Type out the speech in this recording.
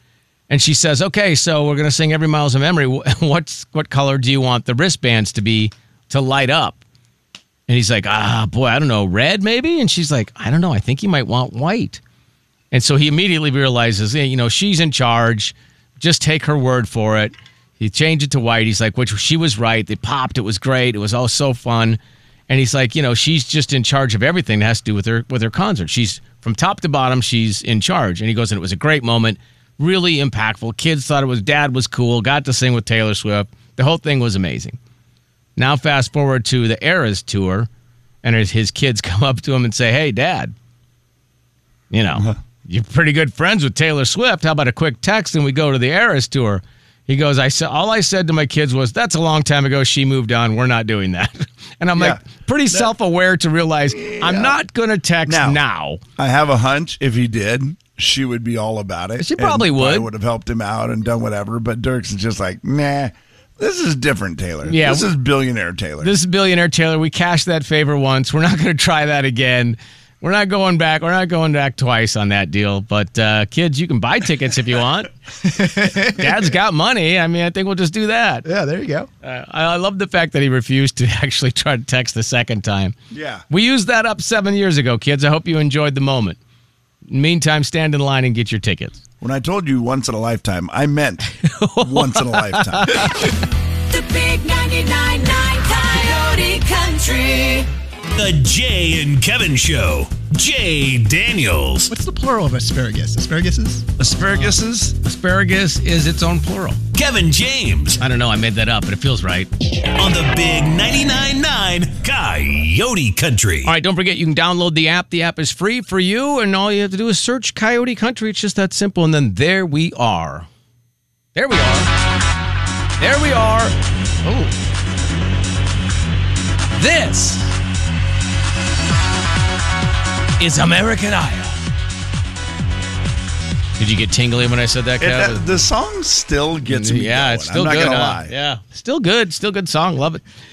And she says, "Okay, so we're going to sing every miles of memory. What's what color do you want the wristbands to be to light up?" And he's like, ah, boy, I don't know, red maybe? And she's like, I don't know. I think you might want white. And so he immediately realizes, hey, you know, she's in charge. Just take her word for it. He changed it to white. He's like, which she was right. They popped. It was great. It was all so fun. And he's like, you know, she's just in charge of everything that has to do with her with her concert. She's from top to bottom. She's in charge. And he goes, and it was a great moment, really impactful. Kids thought it was dad was cool. Got to sing with Taylor Swift. The whole thing was amazing. Now, fast forward to the Eras tour, and his, kids come up to him and say, Hey, dad, you know, uh-huh. you're pretty good friends with Taylor Swift. How about a quick text and we go to the Eras tour? He goes, I said, all I said to my kids was, That's a long time ago. She moved on. We're not doing that. And I'm like, pretty self aware to realize I'm not going to text Now- now. I have a hunch if he did, she would be all about it. She and probably would. would have helped him out and done whatever. But Dierks is just like, nah, this is different, Taylor. Yeah. This is billionaire Taylor. This is billionaire Taylor. We cashed that favor once. We're not going to try that again. We're not going back. We're not going back twice on that deal. But uh, kids, you can buy tickets if you want. Dad's got money. I mean, I think we'll just do that. Yeah, there you go. Uh, I, I love the fact that he refused to actually try to text the second time. yeah. We used that up seven years ago, kids. I hope you enjoyed the moment. Meantime, stand in line and get your tickets. When I told you once in a lifetime, I meant once in a lifetime. The big 99.9 Coyote Country. The Jay and Kevin Show. Jay Daniels. What's the plural of asparagus? Asparaguses? Asparaguses? Uh, asparagus is its own plural. Kevin James. I don't know. I made that up, but it feels right. On the big 99.9 9 Coyote Country. All right, don't forget you can download the app. The app is free for you, and all you have to do is search Coyote Country. It's just that simple. And then there we are. There we are. There we are. Oh. This is American Idol. Did you get tingly when I said that, It- Kev? that- the song still gets me. Yeah, going. it's still I'm not good. Gonna huh? lie. Yeah, still good. Still good song. Love it.